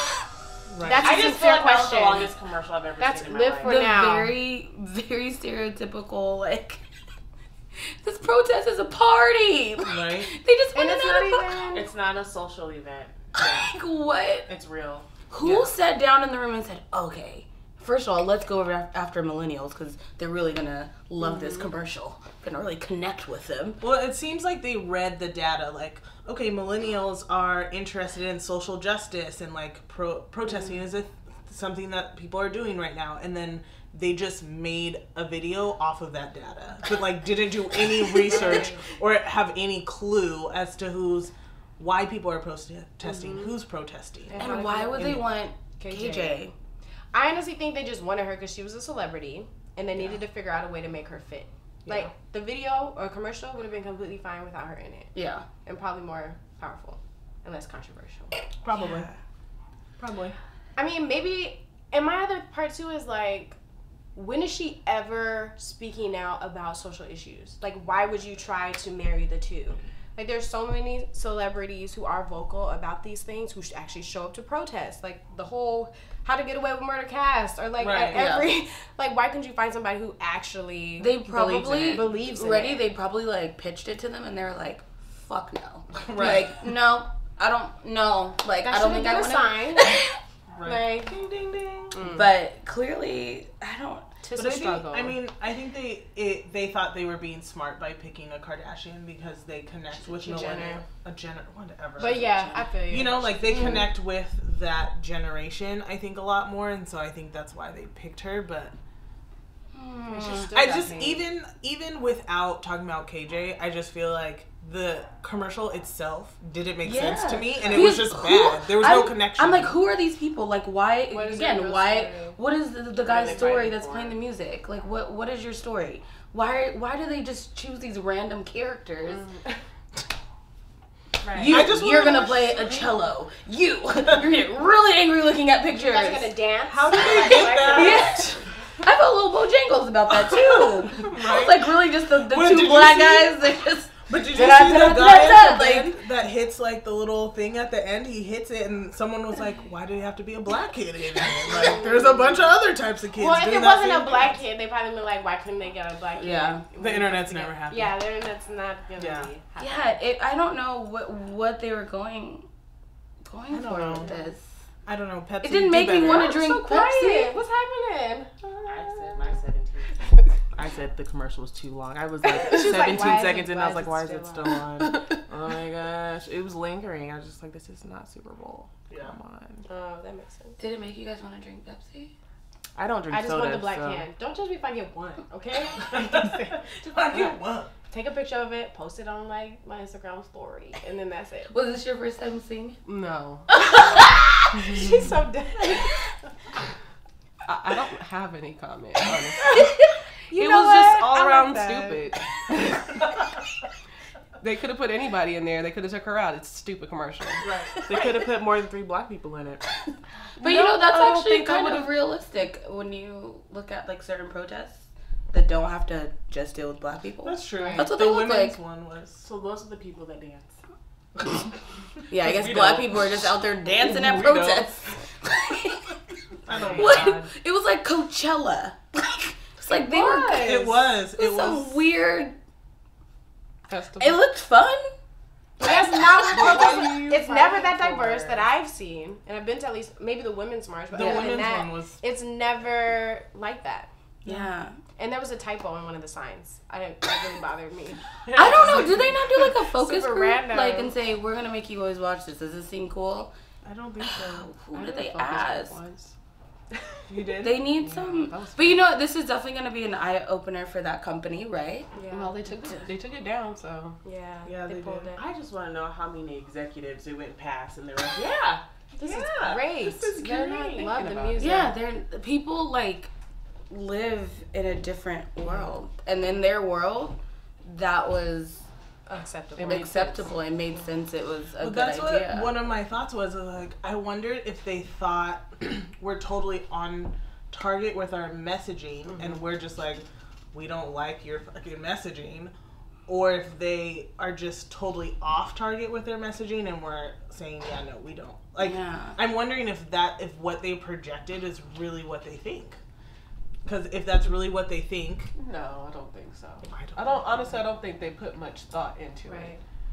Right. That's I a just sincere feel like that was question. the longest commercial I've ever That's seen in my live life. for the now. very, very stereotypical like. this protest is a party. right. They just And went it's in not even. It's not a social event. Like what? It's real. Who Yeah. sat down in the room and said, "Okay, first of all, let's go over after millennials because they're really gonna love this mm-hmm. commercial. Gonna really connect with them." Well, it seems like they read the data. Like, okay, millennials are interested in social justice and like pro- protesting mm-hmm. is a something that people are doing right now, and then they just made a video off of that data, but like didn't do any research or have any clue as to who's why people are protesting, mm-hmm. who's protesting. And why would they want KJ. KJ? I honestly think they just wanted her because she was a celebrity, and they needed to figure out a way to make her fit. Like the video or commercial would have been completely fine without her in it, Yeah. and probably more powerful and less controversial. Probably. Probably. I mean, maybe. And my other part too is like, when is she ever speaking out about social issues? Like, why would you try to marry the two? Like, there's so many celebrities who are vocal about these things who should actually show up to protest. Like the whole "How to Get Away with Murder" cast, or like Right, at every like, why couldn't you find somebody who actually They Believes in probably it. believes in ready. They probably like pitched it to them, and they're like, "Fuck no." Right. Like, no, I don't. No, like That I don't think I been a want sign. Right. like, Ding ding ding. But clearly, I don't. Tis But a I, think, struggle. I mean, I think they it, they thought they were being smart by picking a Kardashian because they connect with Jenner. millennial, a Jenner, whatever. but yeah, I feel you. you know, like they mm. connect with that generation. I think a lot more, and so I think that's why they picked her. But mm. She still I just even even without talking about KJ, I just feel like the commercial itself didn't make sense to me, and it was just who- bad. There was no I'm- connection. I'm like, who are these people? Like, why? What is again, why? story? What is the, the guy's story that's for? playing the music? Like, what? What is your story? Why? Why do they just choose these random characters? Mm. Right. You, I just you're gonna play a cello. You, you're getting really angry looking at pictures. You guys are gonna dance. How did they get that? Yeah. I felt a little Bojangles about that too. I was like, really, just the, the Well, two black see- guys. They just But did you Da-da, see the da-da, guy da-da, at the like- that hits like the little thing at the end? He hits it, and someone was like, "Why do you have to be a black kid in it?" Like, there's a bunch of other types of kids. Well, if doing it wasn't a black thing. kid, they probably been like, why couldn't they get a black kid? Yeah. the internet's never happened. Yeah, the internet's not gonna Yeah. be. happening. yeah. It, I don't know what what they were going going I for know. with this. I don't know. Pepsi. It didn't make me wanna drink so quiet. Pepsi. What's happening? I said my 17. I said the commercial was too long. I was like She's like, 17 why seconds it- in, I was like, why is is it it still still on? oh my gosh. It was lingering. I was just like, this is not Super Bowl. Yeah. Come on. Oh, that makes sense. Did it make you guys want to drink Pepsi? I don't drink I just soda. want the black so. can. Don't judge me if I get one, okay? I get one. Take a picture of it, post it on like my Instagram story, and then that's it. Was this your first time seeing? No, She's so dead. I, I don't have any comment. Honestly, You it know was just all I around that. stupid. they could have put anybody in there. They could have took her out. It's a stupid commercial. Right. They could have put more than three black people in it. But you know that's I actually think kind would've- of realistic when you look at like certain protests that don't have to just deal with black people. That's true. That's what the they look women's like. one was. So those are the people that dance. Yeah, I guess black don't. people are just out there dancing at protests. I don't what? It was like Coachella. It's like they were. It was. It It was was. some weird. Festival. It looked fun. That's not what What protest- are you It's never that diverse for? that I've seen, and I've been to at least maybe the women's march, but The other than women's that, one was. it's never like that. Yeah. And there was a typo in one of the signs. I didn't. That really bothered me. I don't know. Do they not do like a focus Super group, random. like and say we're gonna make you always watch this? Does this seem cool? I don't think so. Who I did did they ask? Once. You did. They need some. But you know what? This is definitely gonna be an eye opener for that company, right? Yeah. Well, they took it, they took it down. So yeah. Yeah, they, they pulled did. it. I just want to know how many executives it went past and they're like, yeah, This yeah, is great. This is great. They're great. not love the about it. music. Yeah, they're people like live in a different world, and in their world, that was acceptable. It made acceptable. It made sense. It was a Well, good that's idea. what one of my thoughts was. uh, Like, I wondered if they thought we're totally on target with our messaging, and we're just like, we don't like your fucking messaging, or if they are just totally off target with their messaging, and we're saying, yeah, no, we don't. Like, Yeah. I'm wondering if that, if what they projected is really what they think. Because if that's really what they think, No, I don't think so. I don't I don't honestly. I don't think they put much thought into Right. it.